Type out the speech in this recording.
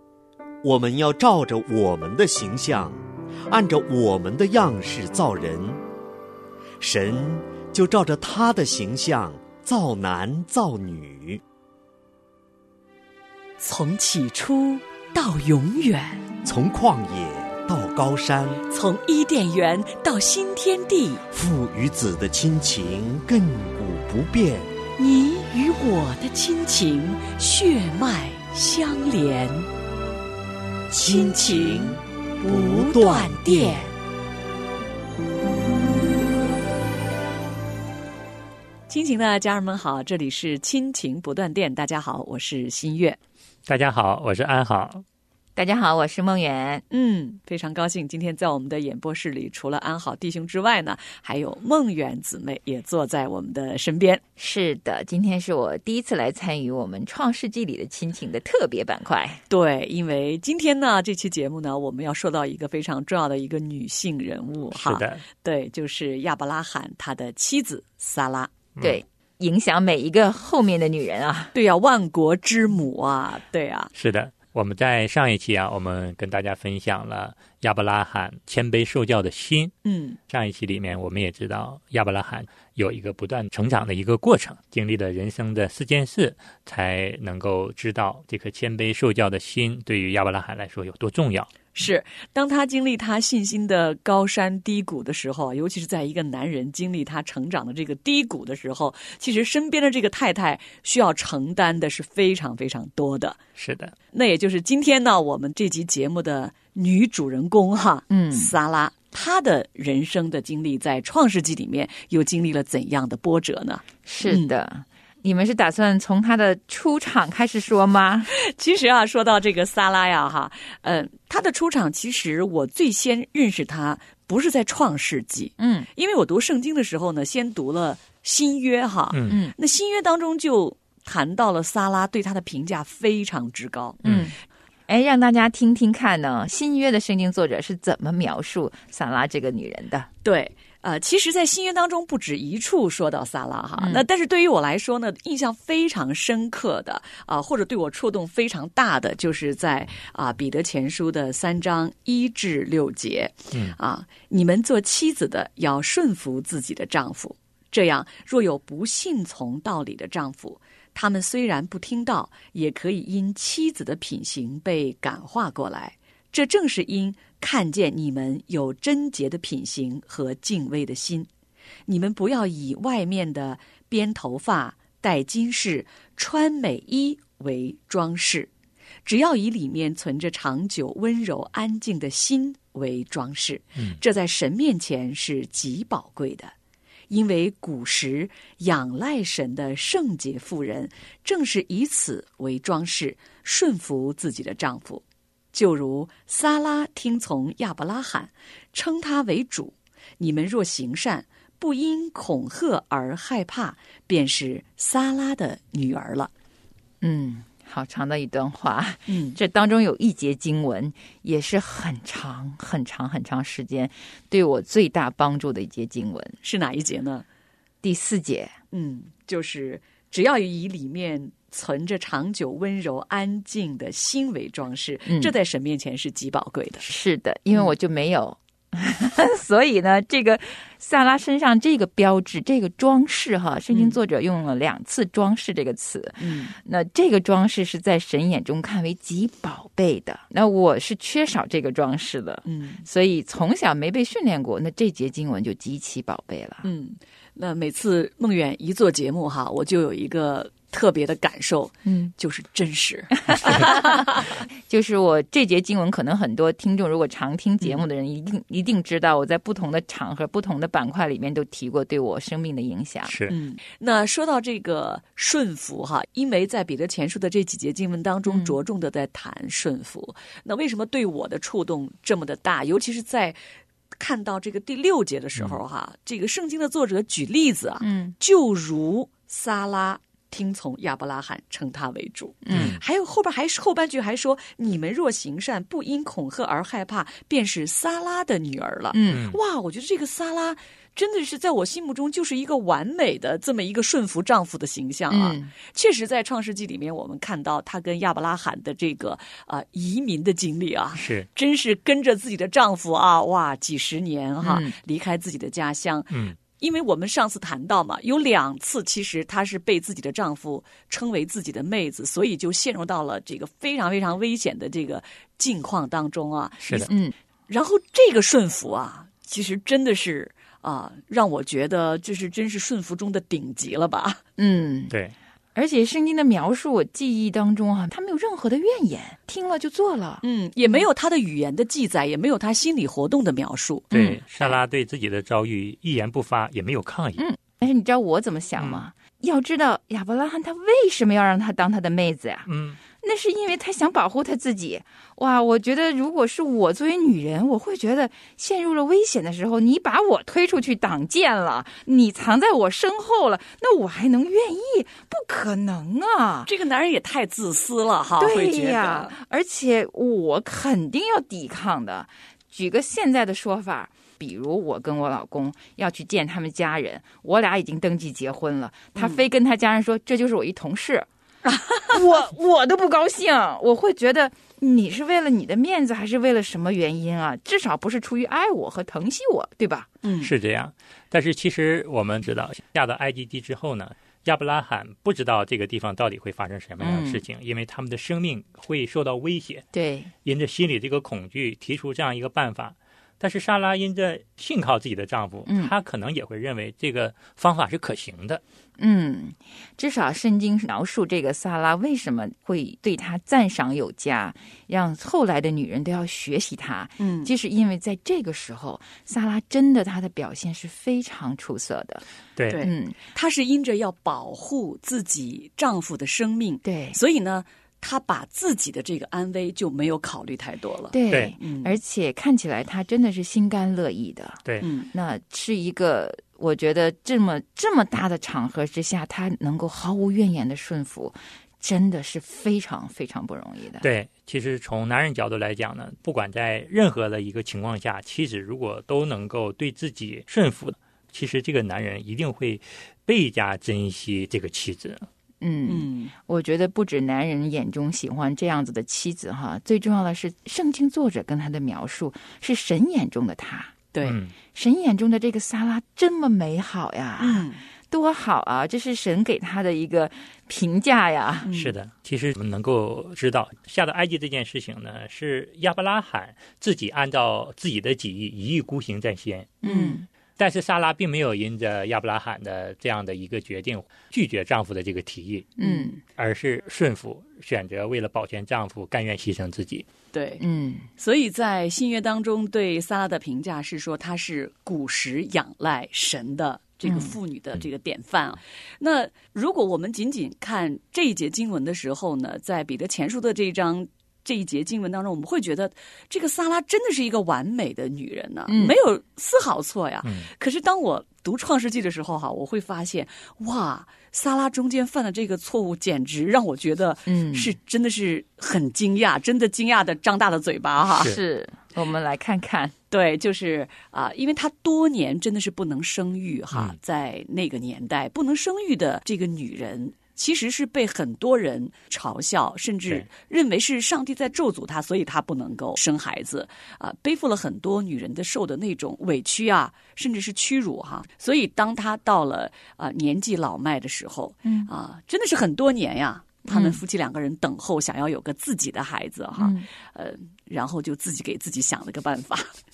我们要照着我们的形象，按照我们的样式造人。”神就照着他的形象造男造女。从起初到永远，从旷野到高山，从伊甸园到新天地，父与子的亲情亘古不变。你与我的亲情血脉相连，亲情不断电。亲情的家人们好，这里是亲情不断电。大家好，我是新月。大家好，我是安好。大家好，我是梦远。嗯，非常高兴，今天在我们的演播室里，除了安好弟兄之外呢，还有梦远姊妹也坐在我们的身边。是的，今天是我第一次来参与我们《创世纪》里的亲情的特别板块。对，因为今天呢，这期节目呢，我们要说到一个非常重要的一个女性人物是哈，的，对，就是亚伯拉罕他的妻子撒拉。对，影响每一个后面的女人啊。对呀、万国之母啊，对呀、是的。我们在上一期啊，我们跟大家分享了亚伯拉罕谦卑受教的心。嗯，上一期里面，我们也知道亚伯拉罕有一个不断成长的一个过程，经历了人生的四件事，才能够知道这颗谦卑受教的心对于亚伯拉罕来说有多重要。是。当他经历他信心的高山低谷的时候啊，尤其是在一个男人经历他成长的这个低谷的时候，其实身边的这个太太需要承担的是非常非常多的。是的，那也就是今天呢，我们这集节目的女主人公哈，嗯萨拉，她的人生的经历在《创世纪》里面又经历了怎样的波折呢？ 是的，你们是打算从她的出场开始说吗？其实啊，说到这个萨拉呀，哈，嗯，她的出场，其实我最先认识她不是在《创世纪》，嗯因为我读圣经的时候呢，先读了新约哈，嗯嗯那新约当中就谈到了萨拉，对她的评价非常之高，嗯。哎，让大家听听看呢，新约的圣经作者是怎么描述萨拉这个女人的？对，呃，其实，在新约当中不止一处说到萨拉哈。嗯那但是对于我来说呢，印象非常深刻的啊、或者对我触动非常大的，就是在啊、彼得前书的三章一至六节。嗯啊，你们做妻子的要顺服自己的丈夫，这样若有不信从道理的丈夫。他们虽然不听到，也可以因妻子的品行被感化过来。这正是因看见你们有贞洁的品行和敬畏的心。你们不要以外面的编头发、戴金饰、穿美衣为装饰，只要以里面存着长久温柔安静的心为装饰。这在神面前是极宝贵的。因为古时仰赖神的圣洁妇人，正是以此为装饰，顺服自己的丈夫。就如撒拉听从亚伯拉罕，称他为主。你们若行善，不因恐吓而害怕，便是撒拉的女儿了。嗯，好长的一段话。嗯，这当中有一节经文，也是很长、很长、很长时间对我最大帮助的一节经文。是哪一节呢？第四节，嗯，就是只要以里面存着长久温柔安静的心为装饰，嗯这在神面前是极宝贵的。是的，因为我就没有， 所以呢，这个萨拉身上这个标志、这个装饰，哈，圣经嗯作者用了两次“装饰”这个词。嗯那这个装饰是在神眼中看为极宝贝的。那我是缺少这个装饰的，嗯所以从小没被训练过，那这节经文就极其宝贝了。嗯，那每次梦远一做节目哈，我就有一个特别的感受，嗯。就是真实。就是我这节经文，可能很多听众如果常听节目的人，一定、一定知道，我在不同的场合、不同的板块里面都提过对我生命的影响。是，嗯，那说到这个顺服哈，因为在彼得前书的这几节经文当中，嗯着重的在谈顺服。那为什么对我的触动这么的大？尤其是在看到这个第六节的时候哈，这个圣经的作者举例子啊，嗯就如撒拉听从亚伯拉罕，称他为主。嗯，还有后边还是后半句还说：“你们若行善，不因恐吓而害怕，便是撒拉的女儿了。”嗯哇，我觉得这个撒拉真的是在我心目中就是一个完美的这么一个顺服丈夫的形象啊。嗯确实，在《创世纪》里面，我们看到她跟亚伯拉罕的这个呃移民的经历啊，是，真是跟着自己的丈夫啊，哇，几十年哈、嗯离开自己的家乡。嗯，因为我们上次谈到嘛，有两次其实她是被自己的丈夫称为自己的妹子，所以就陷入到了这个非常非常危险的这个境况当中啊。是的，嗯，然后这个顺服啊，其实真的是啊，让我觉得就是真是顺服中的顶级了吧？嗯，对，而且圣经的描述，我记忆当中啊，他没有任何的怨言，听了就做了。嗯，也没有她的语言的记载，也没有她心理活动的描述。对，莎拉对自己的遭遇一言不发，也没有抗议。但是你知道我怎么想吗？要知道亚伯拉罕他为什么要让她当他的妹子呀、嗯，那是因为他想保护他自己。哇，我觉得如果是我作为女人，我会觉得陷入了危险的时候，你把我推出去挡箭了，你藏在我身后了，那我还能愿意？不可能啊！这个男人也太自私了哈，会对觉呀得，而且我肯定要抵抗的。举个现在的说法，比如我跟我老公要去见他们家人，我俩已经登记结婚了，他非跟他家人说、这就是我一同事， 我我都不高兴，我会觉得你是为了你的面子还是为了什么原因啊？至少不是出于爱我和疼惜我，对吧？嗯，是这样。但是其实我们知道，下到埃及地之后呢，亚伯拉罕不知道这个地方到底会发生什么样的事情，因为他们的生命会受到威胁。对，因着心里这个恐惧，提出这样一个办法。但是莎拉因着信靠自己的丈夫，嗯她可能也会认为这个方法是可行的。嗯，至少圣经描述这个萨拉为什么会对她赞赏有加，让后来的女人都要学习她，嗯，就是因为在这个时候，萨拉真的她的表现是非常出色的。对对嗯，她是因着要保护自己丈夫的生命，对所以呢，她把自己的这个安危就没有考虑太多了。，对对嗯而且看起来她真的是心甘乐意的。对嗯，那是一个，我觉得这么这么大的场合之下，她能够毫无怨言的顺服，真的是非常非常不容易的。对，其实从男人角度来讲呢，不管在任何的一个情况下，妻子如果都能够对自己顺服，其实这个男人一定会倍加珍惜这个妻子。嗯嗯，我觉得不止男人眼中喜欢这样子的妻子哈，最重要的是圣经作者跟他的描述是神眼中的他，对，嗯，神眼中的这个萨拉这么美好呀，嗯，多好啊！这是神给他的一个评价嗯呀。是的。其实我们能够知道，下到埃及这件事情呢，是亚伯拉罕自己按照自己的己意一意孤行在先，嗯但是莎拉并没有因着亚伯拉罕的这样的一个决定拒绝丈夫的这个提议，嗯而是顺服，选择为了保全丈夫，甘愿牺牲自己。对，嗯所以在新约当中对萨拉的评价是说，她是古时仰赖神的这个妇女的这个典范嗯啊。那如果我们仅仅看这一节经文的时候呢，在彼得前书的这一章。这一节经文当中，我们会觉得这个萨拉真的是一个完美的女人呢、嗯没有丝毫错呀。嗯可是当我读《创世纪》的时候哈、我会发现，哇，萨拉中间犯的这个错误，简直让我觉得嗯是真的是很惊讶，真的惊讶的张大了嘴巴哈、是是我们来看看，对，就是啊、因为她多年真的是不能生育哈，嗯在那个年代不能生育的这个女人，其实是被很多人嘲笑，甚至对认为是上帝在咒诅她，所以她不能够生孩子啊、背负了很多女人的受的那种委屈啊，甚至是屈辱哈。所以当她到了啊、年纪老迈的时候，嗯啊、真的是很多年呀。他嗯们夫妻两个人等候，想要有个自己的孩子哈，呃，然后就自己给自己想了个办法，